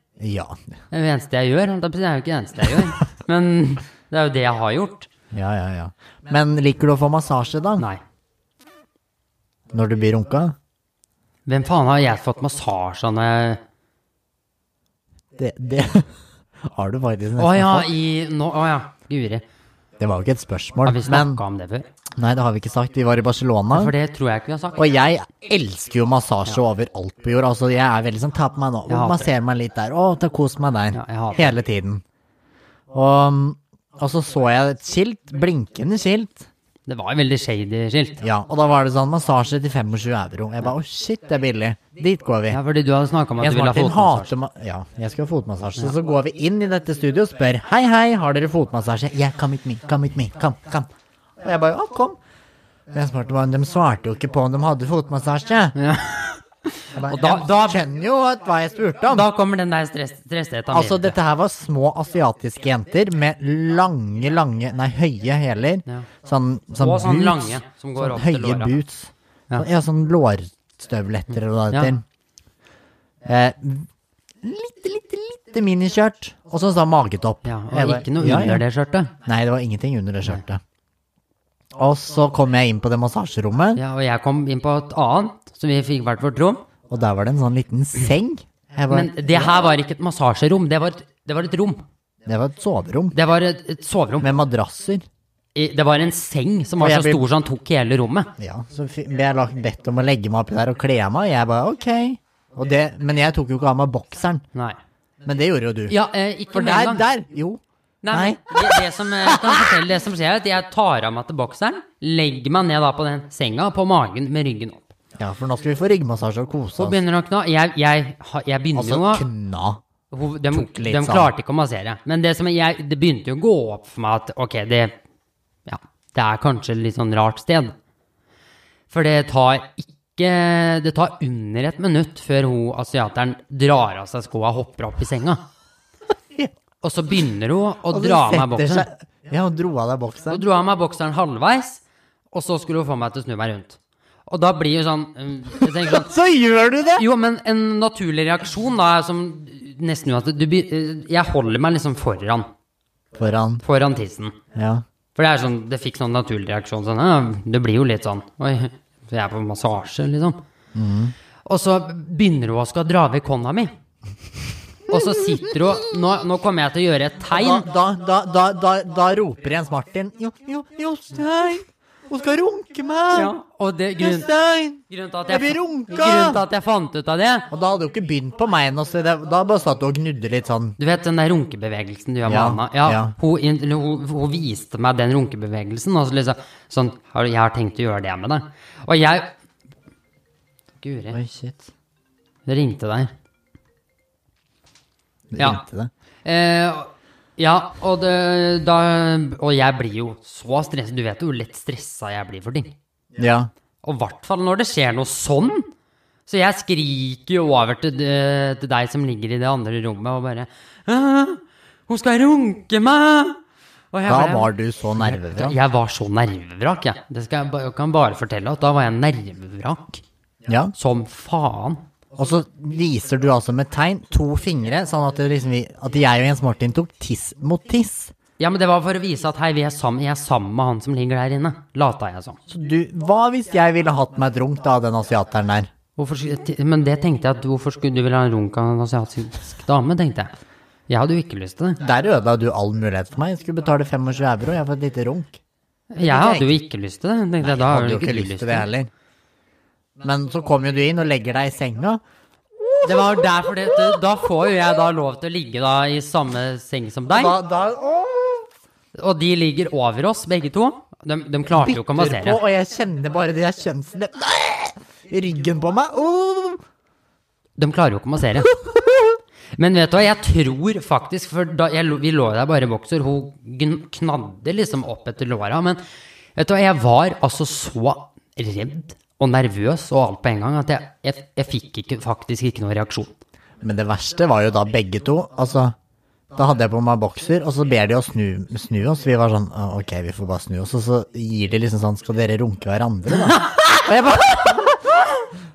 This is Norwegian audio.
Ja. Det er jo det eneste jeg gjør. holdt jeg på å si. Det er jo ikke det eneste jeg gjør. Men det er jo det jeg har gjort. Ja, ja, ja. Men liker du å få massasje da? Nei. Når du blir runka? Hvem faen har jeg fått massasje av når jeg Det, det har du faktisk nesten Å ja, fått. i nå, Å ja, guri. Det var jo ikke et spørsmål. Har vi Men snakka om det før? nei, det har vi ikke sagt. Vi var i Barcelona. For det tror jeg ikke vi har sagt. Og jeg elsker jo massasje overalt på jord. Altså, jeg er veldig sånn ta på meg nå. Jeg hater Masser meg litt der. Å, ta kos meg der. Ja, jeg hater det. Hele tiden. Og, og så så jeg et skilt, blinkende skilt. Det var et veldig shady skilt. Ja, og da var det sånn massasje til 25 euro. Jeg bare å shit, det er billig. Dit går vi. Ja, fordi du hadde snakka om at Jens du ville ha Martin fotmassasje. hater ma Ja, jeg skal ha fotmassasje. Så går vi inn i dette studioet og spør Hei, hei, har dere fotmassasje? Yeah, come with me, come with me, come, come. Og jeg bare Å, kom. Jens Martin bare De svarte jo ikke på om de hadde fotmassasje. Og da, da, Jeg skjønner jo at hva jeg spurte om. da kommer den der stress, stresstheten min. Altså, dette her var små asiatiske jenter med lange, lange Nei, høye hæler. Ja. Sånn, sånn Og sånn boots. lange, som går opp til høye låra. boots. Ja. Ja, sånn lårstøvletter og Ja. noe til. Eh, litt, litt, litt miniskjørt. Og så sånn magetopp. Ja, Jeg og bare, ikke noe ja, ja. under det skjørtet. Nei, det var ingenting under det skjørtet. Og så kom jeg inn på det massasjerommet, Ja, og jeg kom inn på et annet, så vi fikk hvert vårt rom. og der var det en sånn liten seng. Jeg var, Men det her var ikke et massasjerom, det var et, det var et rom. det var et soverom Det var et, et soverom. med madrasser. I- Det var en seng som Og var jeg så blir- stor så han tok hele rommet. Ja, så fi- ble jeg lagt, bedt om å legge meg oppi der og kle av meg, og jeg bare ok. Og det, men jeg tok jo ikke av meg bokseren. Nei. Men det gjorde jo du. Ja, eh, ikke For med der, en gang. der, jo. Nei, men Det, det som eh, jeg kan fortelle, det som skjer, er at jeg tar av meg til bokseren, legger meg ned da på den senga, på magen med ryggen opp. Ja, for nå skal vi få ryggmassasje og kose Så oss. begynner det å kna. Jeg, jeg, ha- jeg begynner Altså jo å kna. Ho- De, Tok litt de sånn. klarte ikke å massere. Men det, som jeg, det begynte jo å gå opp for meg at ok, det, ja, det er kanskje et litt sånn rart sted. For det tar ikke Det tar under et minutt før hun asiateren drar av seg skoa og hopper opp i senga. Og så begynner hun å Og så dra av meg setter bokseren. seg- Ja, hun dro av deg Hun bokseren. dro av meg bokseren halvveis, og så skulle hun få meg til å snu meg rundt. Og da blir jo sånn mm, Jeg tenker sånn Så gjør du det! jo, men en naturlig reaksjon da er som nesten at du, be- eh, Jeg holder meg liksom foran, Foran. foran tissen. Ja. For det er sånn, det fikk sånn naturlig reaksjon. Sånn, ja, det blir jo litt sånn Oi, jeg er på massasje, liksom. Og så begynner hun å skal dra vekk hånda mi. Og så sitter hun Nå, nå kommer jeg til å gjøre et Da, tegn. da, da, da, da, da roper Jens Martin Jo, jo, Jostein! Hun skal runke meg! Ja, og det, grunn, Jostein! grunnen, til at Jeg jeg, blir runka! grunnen til at jeg fant ut av det Og da hadde hun ikke begynt på meg ennå, så det- da bare satt hun og gnudde litt sånn. Du vet den der runkebevegelsen du gjør med Ja, Anna? Ja, ja. Hun, in- eller hun, hun viste meg den runkebevegelsen. Og så liksom, sånn har du- Jeg har tenkt å gjøre det med deg. Og jeg Guri, Oi, shit. det ringte der. Det Ja. ringte det. Eh, ja, og det, da Og jeg blir jo så stressa. Du vet jo hvor lett stressa jeg blir for ting. Ja. Og i hvert fall når det skjer noe sånn. Så jeg skriker jo over til, eh, til deg som ligger i det andre rommet, og bare «Æ, Hun skal runke meg! Og jeg Da bare- var du så nervevrak. Jeg var så nervevrak, jeg. Det skal jeg, ba- jeg kan bare fortelle at da var jeg nervevrak Ja. som faen. Og så viser du altså med tegn to fingre, sånn at, det liksom, vi- at jeg og Jens Martin tok tiss mot tiss. Ja, men det var for å vise at hei, vi er sammen, jeg er sammen med han som ligger der inne. Lata jeg som. Så du, hva hvis jeg ville hatt meg drunk da, den asiateren der? Hvorfor, skulle- ti- men det tenkte jeg at hvorfor skulle du ville ha en runk av en asiatisk dame, tenkte jeg. Jeg hadde jo ikke lyst til det. Der ødela du all mulighet for meg. Jeg skulle betale 25 euro, jeg får et lite runk. Jeg hadde jo ikke lyst til det. tenkte jeg, da har Hadde jo vel ikke du lyst til det heller. Men så kom jo du inn og legger deg i senga. Det var derfor det, det Da får jo jeg da lov til å ligge da i samme seng som deg. Da, da åh, Og de ligger over oss, begge to. De, de klarte jo ikke å bytter på, massere. og jeg kjenner bare de der kjønnsleppene i ryggen på meg. Åh. De klarer jo ikke å massere. Men vet du hva, jeg tror faktisk For da jeg, lo- vi lå der bare i bokser, hun gn- knadde liksom opp etter låra. Men vet du hva, jeg var altså så redd og nervøs og alt på en gang at jeg, jeg, jeg fikk ikke, faktisk ikke noen reaksjon. Men det verste var jo da begge to. Altså, da hadde jeg på meg bokser, og så ber de oss snu, snu oss. Vi var sånn, «Å, ok, vi får bare snu oss. Og så gir de liksom sånn, skal dere runke hverandre da? Og jeg bare...